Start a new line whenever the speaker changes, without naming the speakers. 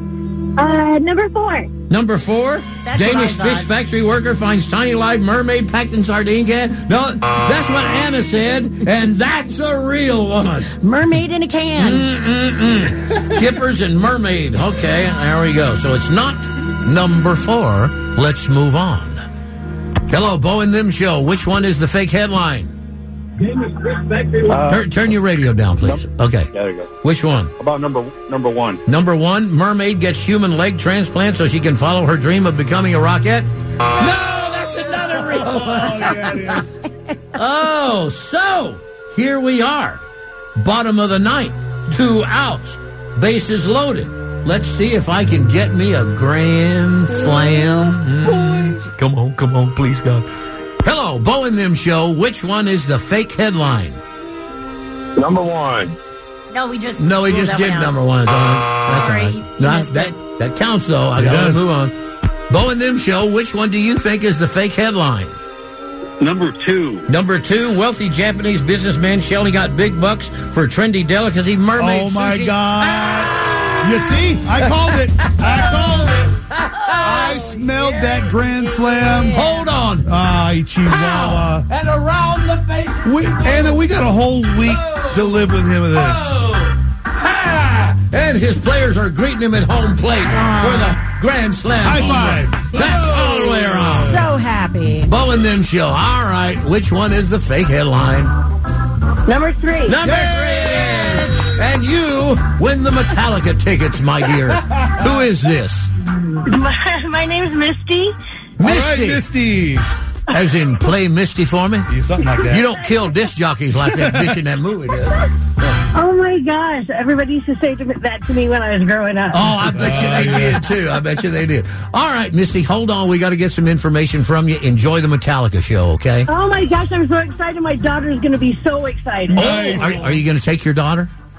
Uh, number four.
Number four,
that's
Danish fish factory worker finds tiny live mermaid packed in sardine can. No, that's what Anna said, and that's a real one.
Mermaid in a
can. Kippers and mermaid. Okay, there we go. So it's not number four. Let's move on. Hello, Bo and Them Show. Which one is the fake headline? Uh, turn, turn, your radio down, please.
Number,
okay.
There you go.
Which one?
About number number one.
Number one. Mermaid gets human leg transplant so she can follow her dream of becoming a rocket. No, that's another real one. oh, yeah, oh, so here we are, bottom of the ninth, two outs, bases loaded. Let's see if I can get me a grand slam. Mm. Come on, come on, please, God. Hello, Bo and Them Show. Which one is the fake headline?
Number one.
No, we just
no, we just did
one
number one. So that's right. No, that it. that counts though. I gotta move on. Bo and Them Show. Which one do you think is the fake headline?
Number two.
Number two, wealthy Japanese businessman shelling out big bucks for trendy delicacy mermaid
Oh my
sushi.
god! Ah! You see, I called it. I called it. I smelled yeah. that grand slam.
Yeah. Hold on.
Ah, uh, Ichiwawa.
And around the face.
We, Anna, we got a whole week to live with him with this.
Oh. Ha! And his players are greeting him at home plate for the grand slam.
High
home
five.
run. That's all the way around.
So happy.
Bo and them show. All right, which one is the fake headline?
Number three.
Number three. And you win the Metallica tickets, my dear. Who is this?
My, my name's Misty.
All right,
Misty.
Misty.
As in, play Misty for me?
Yeah, something like that.
You don't kill disc jockeys like that bitch in that movie does.
Oh my gosh! Everybody used to say to me, that to me when I was growing up.
Oh, I bet you they did too. I bet you they did. All right, Misty, hold on. We got to get some information from you. Enjoy the Metallica show, okay?
Oh my gosh! I'm so excited. My daughter's going to be so excited.
Oh, are, are you going to take your daughter?